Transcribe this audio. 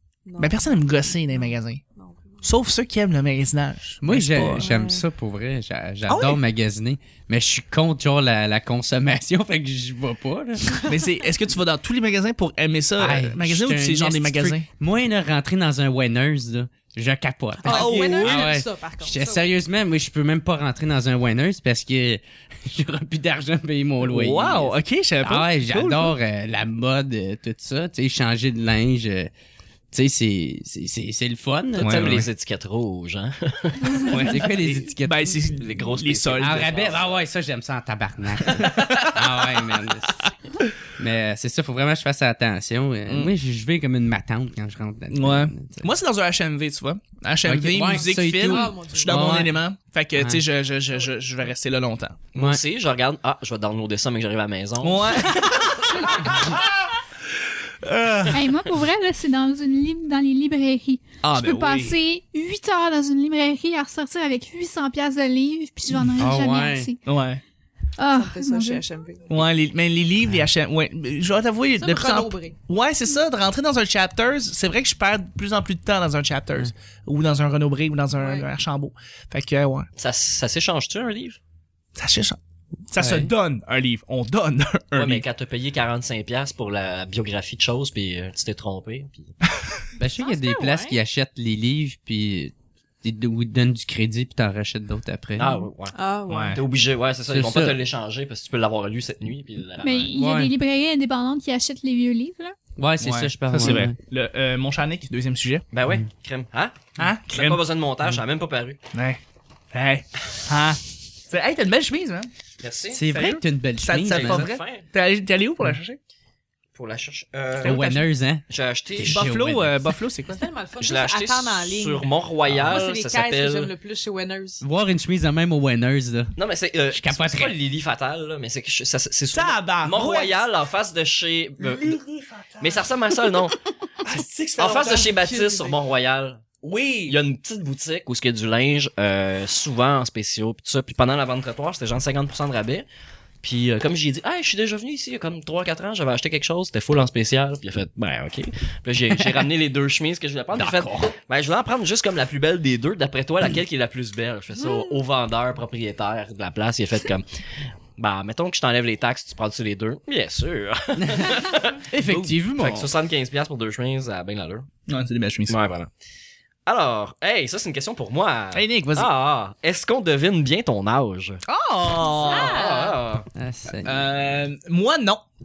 Non. Ben, personne aime gosser dans les magasins. Non. Sauf ceux qui aiment le magasinage. Ben, Moi, N'est-ce j'ai- pas? j'aime Ouais. ça pour vrai. J'a- Ah J'adore ouais? magasiner, mais je suis contre genre la, la consommation, fait que j'y vais pas. Là. Mais c'est, est-ce que tu vas dans tous les magasins pour aimer ça, Hey, euh, magasin, ou j'étais c'est un genre des esti magasins? freak. Moi, là, rentrer dans un Winners, là, je capote. Ah, Oh, ouais, non, oui. j'aime Ah ouais. ça, par contre. Je- Ça, sérieusement, moi, je peux même pas rentrer dans un Winners parce que j'aurai plus d'argent pour payer mon loyer. Wow, ok, je savais Ah pas. ouais, Cool. j'adore euh, la mode, euh, tout ça. Tu sais, changer de linge, euh, tu sais, c'est- c'est- c'est c'est le fun. là, tu sais, T'aimes mais les étiquettes rouges, hein? les- C'est quoi les étiquettes? Ben, c'est Les grosses les spéciales. soldes. Ah, rabais, ah ouais, ça, j'aime ça en tabarnak. ah ouais, man. Mais euh, c'est ça, faut vraiment que je fasse attention. Euh, Mm. Moi, je je vais comme une matante quand je rentre là-dedans, Ouais. là, tu sais. Moi, c'est dans un HMV, tu vois. HMV, Ok, ouais, musique, ça et film. tout. Ah, mon Dieu. Je suis dans mon Ouais. élément. Fait que, Ouais. tu sais, je, je, je, je, je vais rester là longtemps. Moi aussi, je regarde, ah, je vais downloader ça, mais que j'arrive à la maison. Ouais. Hey, moi, pour vrai, là, c'est dans, une lib- dans les librairies. Ah, ben je peux passer 8 heures dans une librairie à ressortir avec 800 pièces de livres, puis j'en aurai Ah jamais ouais. assez. Ouais. Ah, me fait mon ça Dieu. chez HMV. Ouais, les, mais les livres, les HM. Ouais, je vais t'avouer, Ça de me plus en renombré. Ouais, c'est ça, de rentrer dans un chapters, c'est vrai que je perds de plus en plus de temps dans un chapters, ou dans un Renaud Bré, ou dans un, Ouais. un Archambault. Fait que, euh, ouais, Ça, ça s'échange-tu un livre? ça se change. Ça se Ouais. donne un livre, on donne un Ouais, mais livre. quand t'as payé 45$ pour la biographie de choses, puis euh, tu t'es trompé, puis Ben, je sais qu'il y a pense des que places ouais. qui achètent les livres, puis ils te ils te donnent du crédit, puis t'en rachètes d'autres après. Ah, ouais. ouais. Ah, ouais. Ouais. T'es obligé, ouais, c'est ça. C'est Ils vont ça. pas te l'échanger parce que tu peux l'avoir lu cette nuit. Puis la- Mais il y a Ouais. des librairies indépendantes qui achètent les vieux livres, là. Ouais, c'est ça, je parle. c'est ouais. vrai. Le, euh, mon Charnic, deuxième sujet. Ben ouais, crème. Hein? Hein? Même pas besoin de montage, ça a même pas paru. Ouais. Ouais. Hein? C'est- Hey, t'as une belle chemise, hein? Merci. C'est vrai Sérieux? que t'as une belle Ça- chemise. hein. ça man. pas Vous vrai? êtes fin T'es allé, t'es allé où pour la chercher? Pour la chercher. Euh, T'es au winner, hein? J'ai acheté. Chez Buffalo, euh, Winners. Buffalo, c'est quoi? C'est tellement le fun. Je Juste l'ai acheté attendre en ligne. Ah. sur Moi, c'est Mont-Royal. les Ça caisses que j'aime s'appelle. le plus chez Winners. Voir une chemise de même au Winners, là. Non, mais c'est. euh, Je c'est pas capoterais. Lily Fatal, là, mais c'est que je- ça- c'est sur Tabarnak! Mont-Royal en face de chez. euh, Mais ça ressemble à ça, non? En face de chez Baptiste sur Mont-Royal. Oui! Il y a une petite boutique où il y a du linge, euh, souvent en spéciaux, puis tout ça. Puis pendant la vente trottoir, c'était genre 50% de rabais. Puis euh, comme j'ai dit, hey, je suis déjà venu ici il y a comme 3-4 ans, j'avais acheté quelque chose, c'était full en spécial. Puis il a fait, ben ok. Puis là, j'ai j'ai ramené les deux chemises que je voulais prendre. Puis il a fait, ben je voulais en prendre juste comme la plus belle des deux. D'après toi, laquelle qui est la plus belle? Je fais ça au au vendeur, propriétaire de la place. Il a fait comme, bah mettons que je t'enlève les taxes, tu prends-tu les deux? Bien sûr. Effectivement. Fait que 75$ pour deux chemises, à bien l'allure. Ouais, c'est des belles chemises. Ouais, voilà. Alors, hey, ça c'est une question pour moi. Hey Nick, vas-y. Ah, est-ce qu'on devine bien ton âge? Oh! Ah. Ah, c'est- Euh, moi, non.